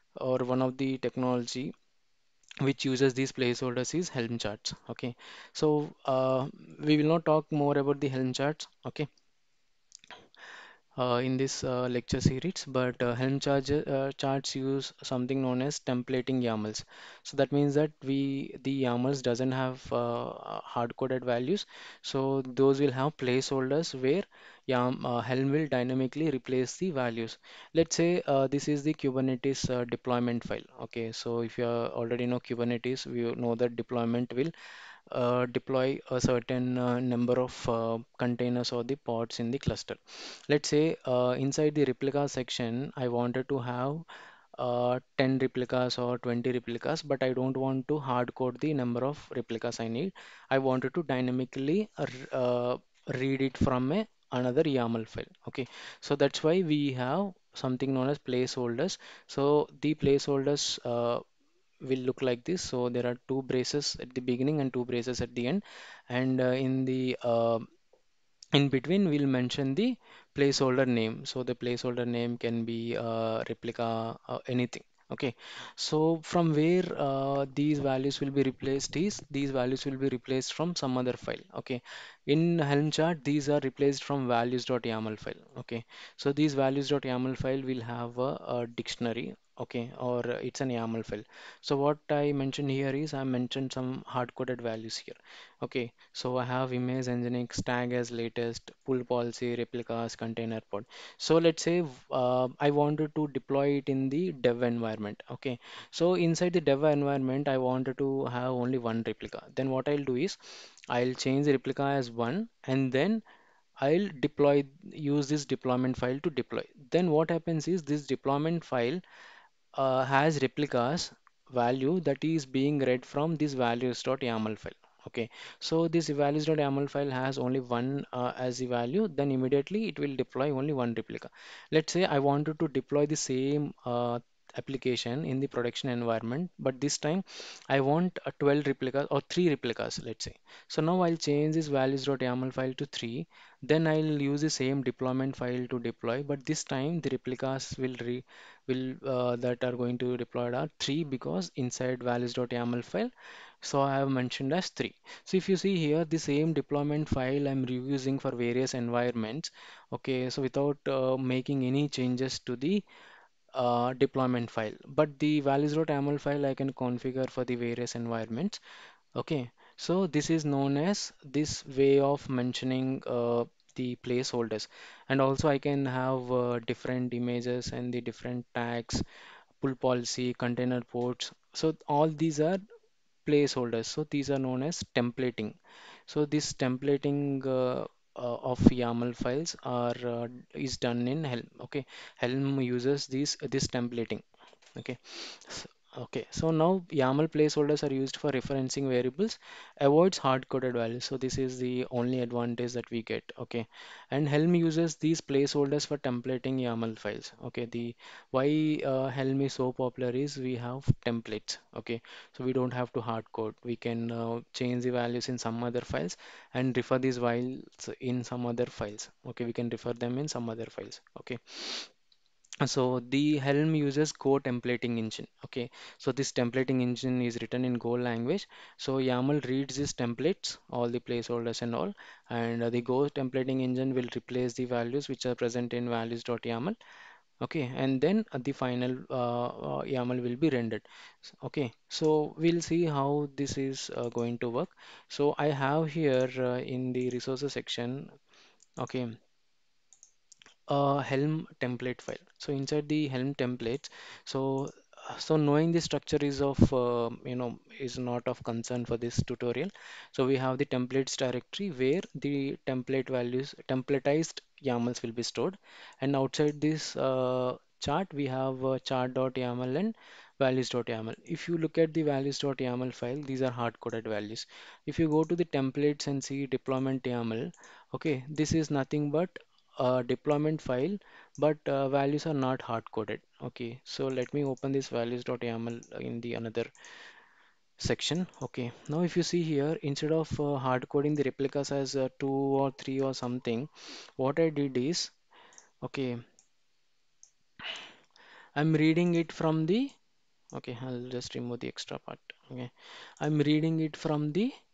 or one of the technology which uses these placeholders is Helm charts okay? So uh, we will not talk more about the Helm charts okay uh, in this uh, lecture series, but uh, Helm charge, uh, charts use something known as templating YAMLs. So that means that we the YAMLs doesn't have uh, hard-coded values, so those will have placeholders where YAM, uh, Helm will dynamically replace the values. Let's say this is the Kubernetes deployment file. Okay, so if you already know Kubernetes, we know that deployment will uh, deploy a certain uh, number of uh, containers or the pods in the cluster. Let's say uh, inside the replica section, I wanted to have uh, 10 replicas or 20 replicas, but I don't want to hard code the number of replicas I need. I wanted to dynamically read it from a another YAML file. Okay, so that's why we have something known as placeholders. So the placeholders will look like this. So there are two braces at the beginning and two braces at the end, and uh, in the uh, in between we'll mention the placeholder name. So the placeholder name can be uh, replica uh, anything. Okay. So from where uh, these values will be replaced is these values will be replaced from some other file. Okay. In Helm chart these are replaced from values.yaml file. Okay. So these values.yaml file will have a, a dictionary okay, or it's an YAML file. So what I mentioned here is I mentioned some hard-coded values here. Okay, so I have image nginx tag as latest, pull policy, replicas, container pod. So let's say uh, I wanted to deploy it in the dev environment. Okay, so inside the dev environment, I wanted to have only one replica. Then what I'll do is I'll change the replica as one and then I'll deploy use this deployment file to deploy. Then what happens is this deployment file uh, has replicas value that is being read from this values.yaml file. Okay, so this values.yaml file has only one uh, as the value, then immediately it will deploy only one replica. Let's say I wanted to deploy the same uh, application in the production environment, but this time I want a 12 replicas or three replicas, let's say. So now I'll change this values.yaml file to three, then I'll use the same deployment file to deploy, but this time the replicas will re will uh, that are going to deployed are three because inside values.yaml file so I have mentioned as three so if you see here the same deployment file I'm reusing for various environments okay so without uh, making any changes to the uh, deployment file but the values.yaml file I can configure for the various environments Okay, so this is known as this way of mentioning uh, the placeholders, and also I can have uh, different images and the different tags, pull policy, container ports. So all these are placeholders. So these are known as templating. So this templating uh, uh, of YAML files are uh, is done in Helm. Okay, Helm uses this this templating. Okay, so, okay. So now YAML placeholders are used for referencing variables, avoids hard-coded values. So this is the only advantage that we get. Okay, and Helm uses these placeholders for templating YAML files. Okay, the why uh, Helm is so popular is we have templates. Okay, so we don't have to hard code. We can uh, change the values in some other files and refer these files in some other files. Okay, we can refer them in some other files. Okay. So the Helm uses Go templating engine. Okay, so this templating engine is written in Go language. So YAML reads these templates, all the placeholders and all, and uh, the Go templating engine will replace the values which are present in values.yaml. Okay, and then uh, the final uh, uh, YAML will be rendered. Okay, so we'll see how this is uh, going to work. So I have here uh, in the resources section. Okay, a Helm template file. So inside the Helm templates, so so knowing the structure is of uh, you know is not of concern for this tutorial. So we have the templates directory where the template values, templatized YAMLs will be stored, and outside this uh, chart we have uh, chart.yaml and values.yaml. If you look at the values.yaml file, these are hard-coded values. If you go to the templates and see deployment YAML, okay, this is nothing but a deployment file, but uh, values are not hard coded. Okay, so let me open this values.yaml in the another section. Okay, now if you see here, instead of uh, hard coding the replicas as uh, two or three or something, what I did is, okay, I'm reading it from the Okay, I'll just remove the extra part. Okay, I'm reading it from the